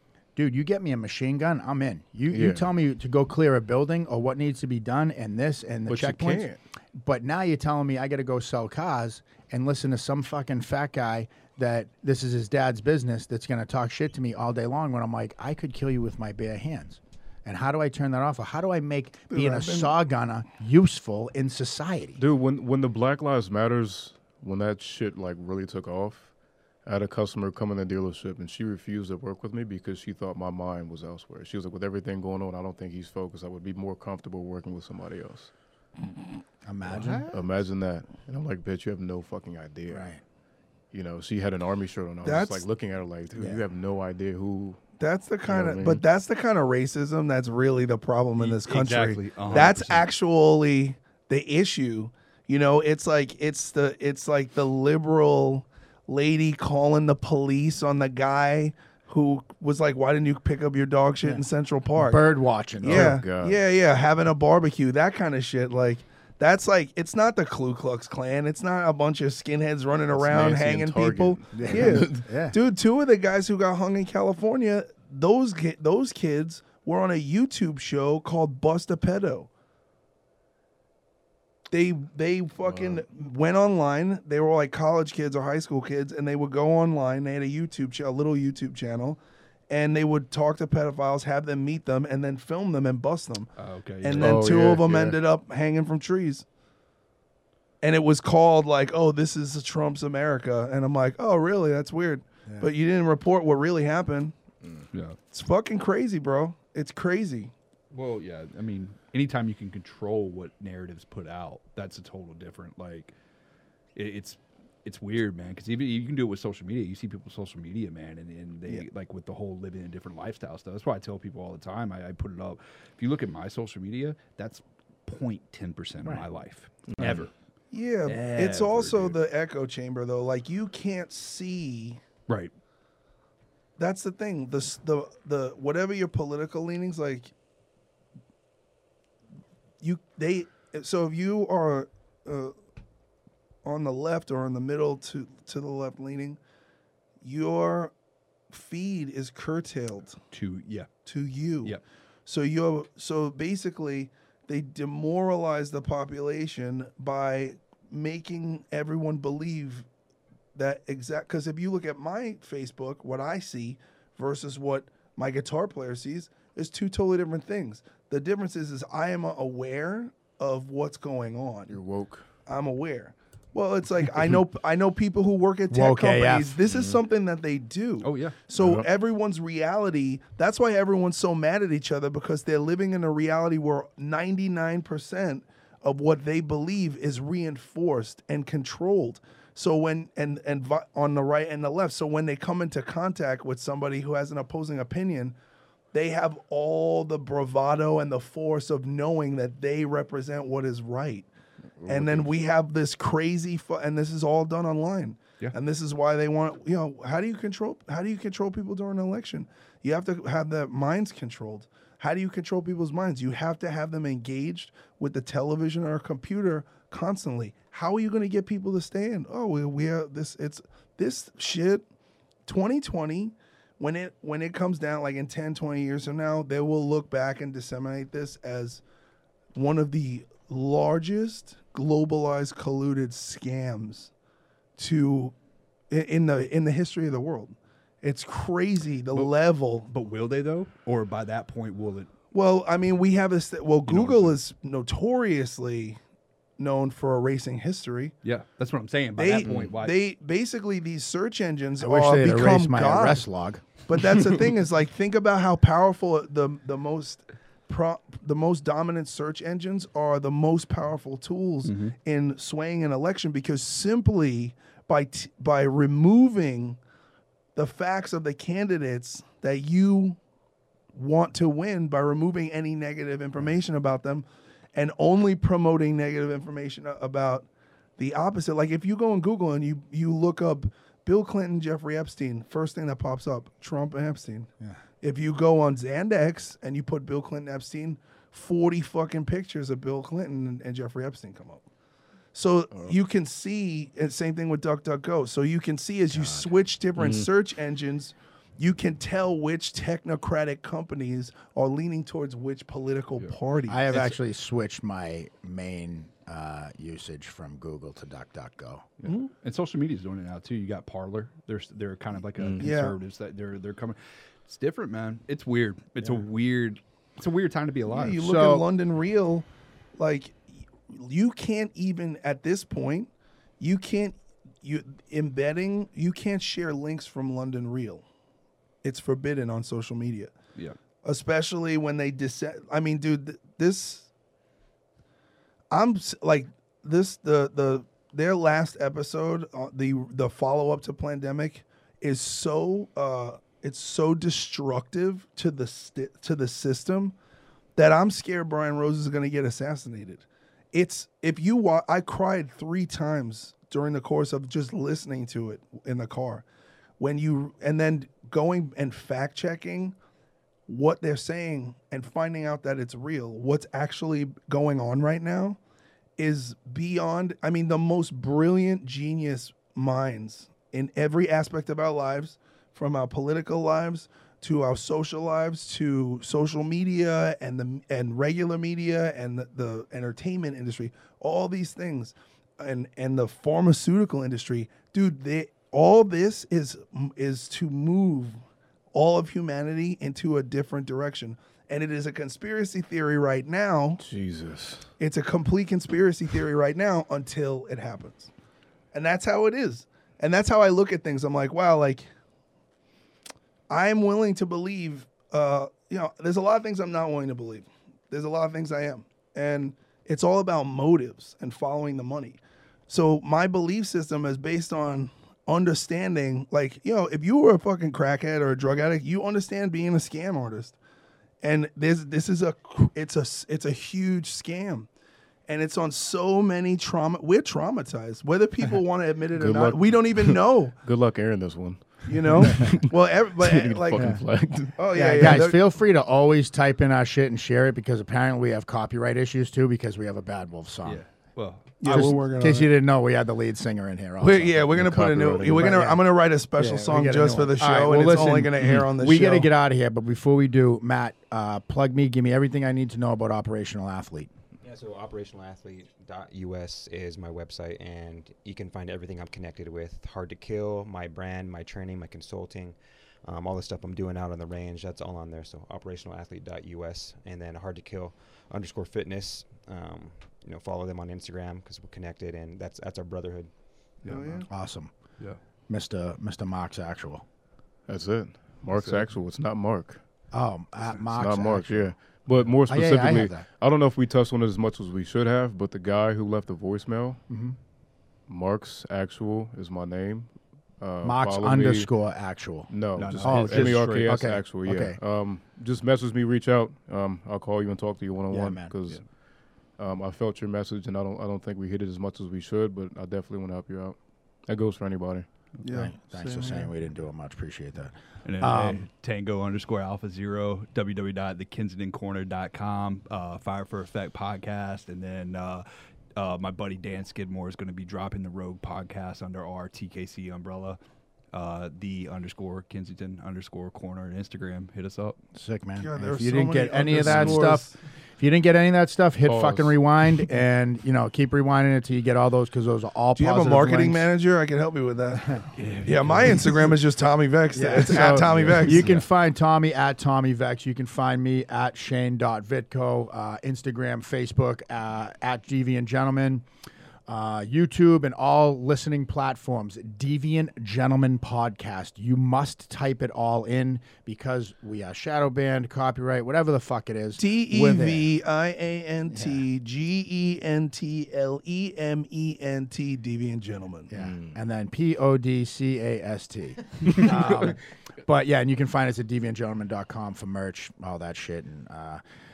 dude, you get me a machine gun, I'm in. You you tell me to go clear a building or what needs to be done and this and the But checkpoints. But now you're telling me I got to go sell cars and listen to some fucking fat guy that this is his dad's business that's going to talk shit to me all day long. When I'm like, I could kill you with my bare hands. And how do I turn that off? Or how do I make being a I've been- saw gunner useful in society? Dude, when when the Black Lives Matters, when that shit like really took off, I had a customer come in the dealership and she refused to work with me because she thought my mind was elsewhere. She was like, with everything going on, I don't think he's focused. I would be more comfortable working with somebody else. Imagine. Imagine that. And I'm like, bitch, you have no fucking idea. Right. You know, she had an army shirt on. I was That's- just like looking at her like, dude, Yeah. you have no idea who. That's the kind what of, I mean? but that's the kind of racism that's really the problem in this country. exactly, a hundred That's percent. actually the issue. You know, it's like it's the it's like the liberal lady calling the police on the guy who was like, "Why didn't you pick up your dog shit in Central Park?" Bird watching. yeah, oh, God. yeah, yeah, having a barbecue, that kind of shit. Like that's like it's not the Ku Klux Klan. It's not a bunch of skinheads running around Nancy hanging people. Yeah. Yeah. Yeah. dude. Two of the guys who got hung in California, those ki- those kids were on a YouTube show called Bust a Pedo. They they fucking went online. They were like college kids or high school kids, and they would go online. They had a YouTube ch- a little YouTube channel, and they would talk to pedophiles, have them meet them, and then film them and bust them. Oh, okay. And then Oh, two yeah, of them yeah. ended up hanging from trees. And it was called like, "Oh, this is Trump's America," and I'm like, "Oh, really? That's weird." But you didn't report what really happened. Mm. yeah. It's fucking crazy, bro. It's crazy. Well, yeah. I mean, anytime you can control what narratives put out, that's a total different. Like, it, it's it's weird, man. Because even you can do it with social media. You see people with social media, man, and, and they like with the whole living a different lifestyle stuff. That's why I tell people all the time. I, I put it up. If you look at my social media, that's 0.10 percent of my life ever. Yeah, it's also dude. the echo chamber though. Like you can't see. Right. That's the thing. The the the whatever your political leanings like. You they so if you are uh, on the left or in the middle to to the left leaning, your feed is curtailed To yeah. to you. Yep. So you're so basically they demoralize the population by making everyone believe that exact because if you look at my Facebook, what I see versus what my guitar player sees is two totally different things. The difference is is I am aware of what's going on. You're woke. I'm aware. Well, it's like I know I know people who work at tech Woke AF. companies. This is mm-hmm. something that they do. Oh, yeah. So Yep. everyone's reality, that's why everyone's so mad at each other because they're living in a reality where 99% of what they believe is reinforced and controlled. So when and and vi- on the right and the left, so when they come into contact with somebody who has an opposing opinion, they have all the bravado and the force of knowing that they represent what is right. And then we have this crazy, fu- and this is all done online. Yeah. And this is why they want, you know, how do you control? How do you control people during an election? You have to have their minds controlled. How do you control people's minds? You have to have them engaged with the television or computer constantly. How are you going to get people to stand? Oh, we we have this. It's this shit. 2020 when it when it comes down like in 10 20 years from now they will look back and disseminate this as one of the largest globalized colluded scams to in the in the history of the world it's crazy the level But will they though? Or by that point, will it? well i mean we have this well know what I'm google is notoriously known for erasing history Yeah, that's what I'm saying. By they, that point, why? they basically these search engines I wish are they'd become erased my God. arrest log. But that's the thing is like think about how powerful the the most pro, the most dominant search engines are the most powerful tools mm-hmm. in swaying an election because simply by t- by removing the facts of the candidates that you want to win by removing any negative information about them and only promoting negative information about the opposite. Like if you go on Google and you you look up Bill Clinton, Jeffrey Epstein, first thing that pops up, Trump and Epstein. If you go on Yandex and you put Bill Clinton Epstein, 40 fucking pictures of Bill Clinton and, and Jeffrey Epstein come up. So oh. you can see, and same thing with DuckDuckGo. So you can see as you switch different mm-hmm. search engines, you can tell which technocratic companies are leaning towards which political party. I have actually switched my main uh, usage from Google to DuckDuckGo. And social media is doing it now too. You got Parler. They're they're kind of like a Yeah. conservatives that they're they're coming. It's different, man. It's weird. It's a weird. It's a weird time to be Yeah, alive. you look So- at London Real, like you can't even at this point, you can't you embedding. You can't share links from London Real. It's forbidden on social media, yeah. especially when they dissent. I mean, dude, th- this. I'm like this the the their last episode, uh, the the follow up to pandemic, is so uh it's so destructive to the sti- to the system that I'm scared Brian Rose is going to get assassinated. It's if you wa- I cried 3 times during the course of just listening to it in the car. When you and then going and fact checking what they're saying and finding out that it's real, what's actually going on right now is beyond I mean the most brilliant genius minds in every aspect of our lives from our political lives to our social lives to social media and the and regular media and the, the entertainment industry all these things. And and the pharmaceutical industry dude they all this is is to move all of humanity into a different direction and it is a conspiracy theory right now Jesus. it's a complete conspiracy theory right now until it happens. And that's how it is. And that's how I look at things. I'm like, wow, like I'm willing to believe uh, you know, there's a lot of things I'm not willing to believe. There's a lot of things I am. And it's all about motives and following the money. So my belief system is based on understanding like, you know, if you were a fucking crackhead or a drug addict, you understand being a scam artist and this this is a it's a it's a huge scam and it's on so many trauma we're traumatized whether people want to admit it or Good not we don't even know Good luck airing this one. you know well everybody eh, like fucking flagged. oh Yeah, yeah, yeah, guys, they're- feel free to always type in our shit and share it because apparently we have copyright issues too because we have a Bad Wolf song. Yeah. Well, yeah, Just we're working in on case it. you didn't know, we had the lead singer in here. Also. We're, yeah, we're gonna put a new. We're gonna. Right, yeah. I'm gonna write a special Yeah, we song get a just new for the one. show, All right, well, and it's only gonna air on the we show. gotta get out of here, but before we do, Matt, uh, plug me. Give me everything I need to know about Operational Athlete. Yeah, so operationalathlete.us is my website, and you can find everything I'm connected with. Hard to Kill, my brand, my training, my consulting, um, all the stuff I'm doing out on the range. That's all on there. So operationalathlete.us, and then Hard to Kill underscore fitness. Um, you know, follow them on Instagram because we're connected, and that's that's our brotherhood. Oh, yeah. Awesome, yeah. Mister Mister Mark's actual. That's it. Mark's That's it. actual. It's not Mark. Oh, at It's Mark's not Mark, Actual. yeah. But more Oh, yeah, yeah, I specifically. I don't know if we touched on it as much as we should have, but the guy who left the voicemail, Mhm. Mark's actual is my name. Uh, Mark's follow me. underscore actual. No, No, just no, Oh, M just E R K Okay, actual. Yeah. okay. Um, just message me, reach out. Um, I'll call you and talk to you one on Yeah, one man. because um, I felt your message and I don't I don't think we hit it as much as we should, but I definitely want to help you out. That goes for anybody. Yeah. Thank- Thanks same for saying we didn't do it much. Appreciate that. And then Um, uh, Tango underscore Alpha Zero, www.thekensingtoncorner.com, uh, Fire for Effect podcast. And then uh, uh, my buddy Dan Skidmore is going to be dropping the Rogue podcast under our TKC umbrella. Uh, the underscore Kensington underscore corner and Instagram. Hit us up. Sick man. God, And there are if you so didn't get any of that stuff, if you didn't get any of that stuff, hit Pause. fucking rewind and you know keep rewinding it till you get all those because those are all. Do you have a marketing links. manager? I can help you with that. yeah, my Instagram is just Tommy Vex. it's so at Tommy Vex. You can find Tommy at Tommy Vex. You can find me at Shane.Vitco, uh, Instagram, Facebook, uh, at GV and Gentlemen, uh, YouTube, and all listening platforms. Deviant Gentleman Podcast. You must type it all in because we are shadow banned, copyright, whatever the fuck it is. D E. V I A N T G E N T L E M E N T Deviant Gentleman. Yeah. And then P O D C A S T. Um, but yeah, and you can find us at deviantgentleman.com for merch, all that shit. And uh,